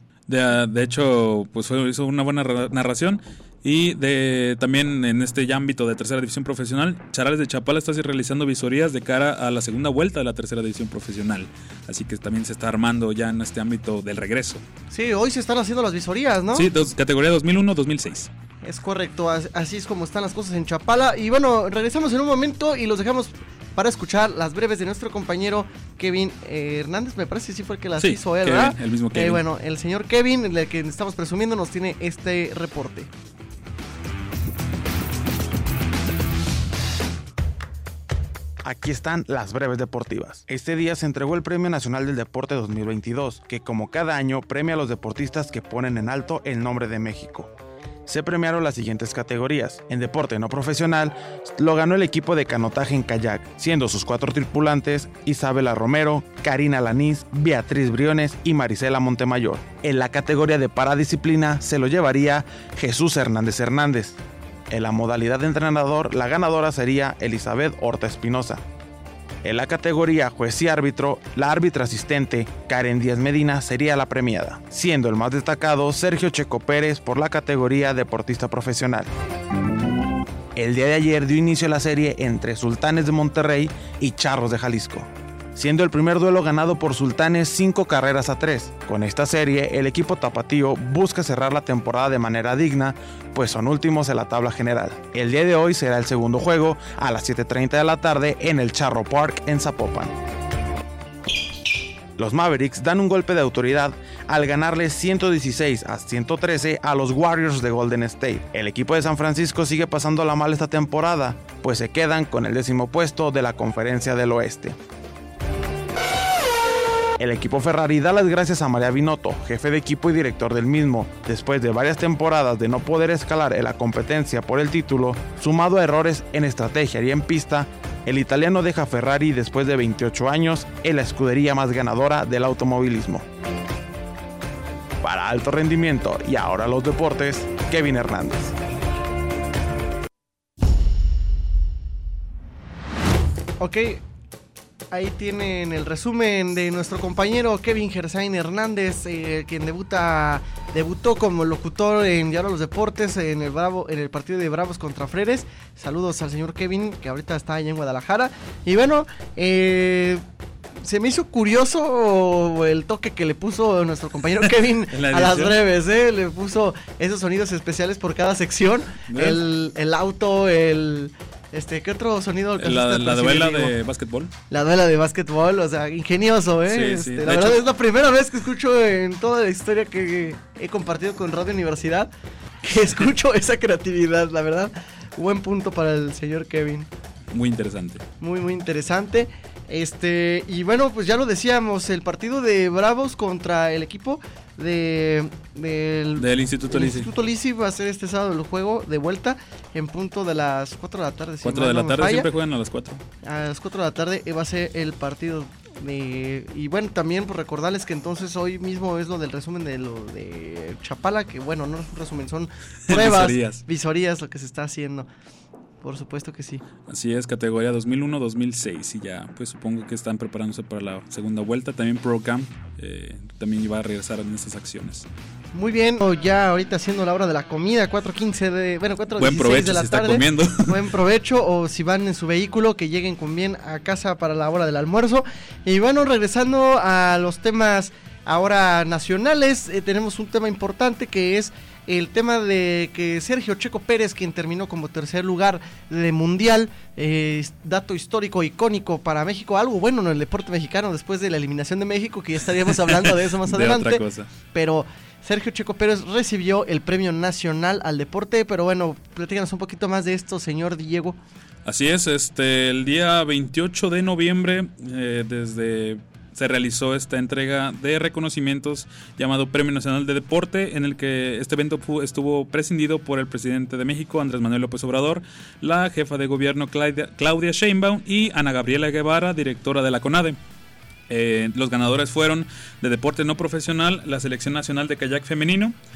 de, de, hecho, pues hizo una buena narración. Y de, también en este ámbito de tercera división profesional, Charales de Chapala está realizando visorías de cara a la segunda vuelta de la tercera división profesional. Así que también se está armando ya en este ámbito del regreso. Sí, hoy se están haciendo las visorías, ¿no? Sí, categoría 2001-2006. Es correcto, así es como están las cosas en Chapala. Y bueno, regresamos en un momento y los dejamos para escuchar las breves de nuestro compañero Kevin eh, Hernández. Me parece que sí fue el que las hizo él, ¿verdad? El mismo Kevin. Eh, bueno, el señor Kevin, el que estamos presumiendo, nos tiene este reporte. Aquí están las breves deportivas. Este día se entregó el Premio Nacional del Deporte 2022, que como cada año premia a los deportistas que ponen en alto el nombre de México. Se premiaron las siguientes categorías. En deporte no profesional, lo ganó el equipo de canotaje en kayak, siendo sus cuatro tripulantes Isabela Romero, Karina Lanís, Beatriz Briones y Marisela Montemayor. En la categoría de paradisciplina se lo llevaría Jesús Hernández Hernández, en la modalidad de entrenador, la ganadora sería Elizabeth Horta Espinosa. En la categoría juez y árbitro, la árbitra asistente, Karen Díaz Medina, sería la premiada, siendo el más destacado Sergio Checo Pérez por la categoría deportista profesional. El día de ayer dio inicio a la serie entre Sultanes de Monterrey y Charros de Jalisco siendo el primer duelo ganado por Sultanes 5 carreras a 3. Con esta serie, el equipo tapatío busca cerrar la temporada de manera digna, pues son últimos en la tabla general. El día de hoy será el segundo juego a las 7.30 de la tarde en el Charro Park en Zapopan. Los Mavericks dan un golpe de autoridad al ganarle 116 a 113 a los Warriors de Golden State. El equipo de San Francisco sigue pasando la mal esta temporada, pues se quedan con el décimo puesto de la Conferencia del Oeste. El equipo Ferrari da las gracias a María Binotto, jefe de equipo y director del mismo, después de varias temporadas de no poder escalar en la competencia por el título, sumado a errores en estrategia y en pista, el italiano deja Ferrari después de 28 años en la escudería más ganadora del automovilismo. Para alto rendimiento y ahora los deportes, Kevin Hernández. Ok, Ahí tienen el resumen de nuestro compañero Kevin Gersain Hernández, eh, quien debuta, debutó como locutor en Diario los Deportes en el, Bravo, en el partido de Bravos contra Freres. Saludos al señor Kevin, que ahorita está ahí en Guadalajara. Y bueno, eh, se me hizo curioso el toque que le puso nuestro compañero Kevin a las breves, ¿eh? Le puso esos sonidos especiales por cada sección. El, el, auto, el, este, ¿qué otro sonido? La, la duela de básquetbol. La duela de básquetbol, o sea, ingenioso, ¿eh? Este, la verdad es la primera vez que escucho en toda la historia que he compartido con Radio Universidad que escucho esa creatividad, la verdad. Buen punto para el señor Kevin. Muy interesante. Muy, muy interesante. Este, y bueno, pues ya lo decíamos, el partido de Bravos contra el equipo de, del, Del Instituto Lisi. Instituto Lisi va a ser este sábado el juego de vuelta en punto de las 4 de la tarde. si 4 mal de la no tarde, falla. siempre juegan a las 4. A las 4 de la tarde eh, va a ser el partido. de- y bueno, también por recordarles que entonces hoy mismo es lo del resumen de lo de Chapala, que bueno, no es un resumen, son pruebas, Visorías. visorías lo que se está haciendo. Por supuesto que sí. Así es, categoría 2001-2006 y ya, pues supongo que están preparándose para la segunda vuelta. También ProCam eh, también va a regresar en estas acciones. Muy bien, ya ahorita haciendo la hora de la comida, 4.15 de, bueno, 4.16 Buen de provecho la si está tarde. comiendo. Buen provecho o si van en su vehículo que lleguen con bien a casa para la hora del almuerzo. Y bueno, regresando a los temas ahora nacionales, eh, tenemos un tema importante que es el tema de que Sergio Checo Pérez, quien terminó como tercer lugar de mundial, eh, dato histórico icónico para México, algo bueno en el deporte mexicano después de la eliminación de México, que ya estaríamos hablando de eso más de adelante otra cosa. pero Sergio Checo Pérez recibió el premio nacional al deporte, pero bueno, platícanos un poquito más de esto, señor Diego. Así es, este, el día 28 de noviembre, eh, desde se realizó esta entrega de reconocimientos llamado Premio Nacional de Deporte, en el que este evento estuvo prescindido por el presidente de México, Andrés Manuel López Obrador, la jefa de gobierno Claudia, Claudia Sheinbaum y Ana Gabriela Guevara, directora de la CONADE. Eh, los ganadores fueron de deporte no profesional, la selección nacional de kayak femenino,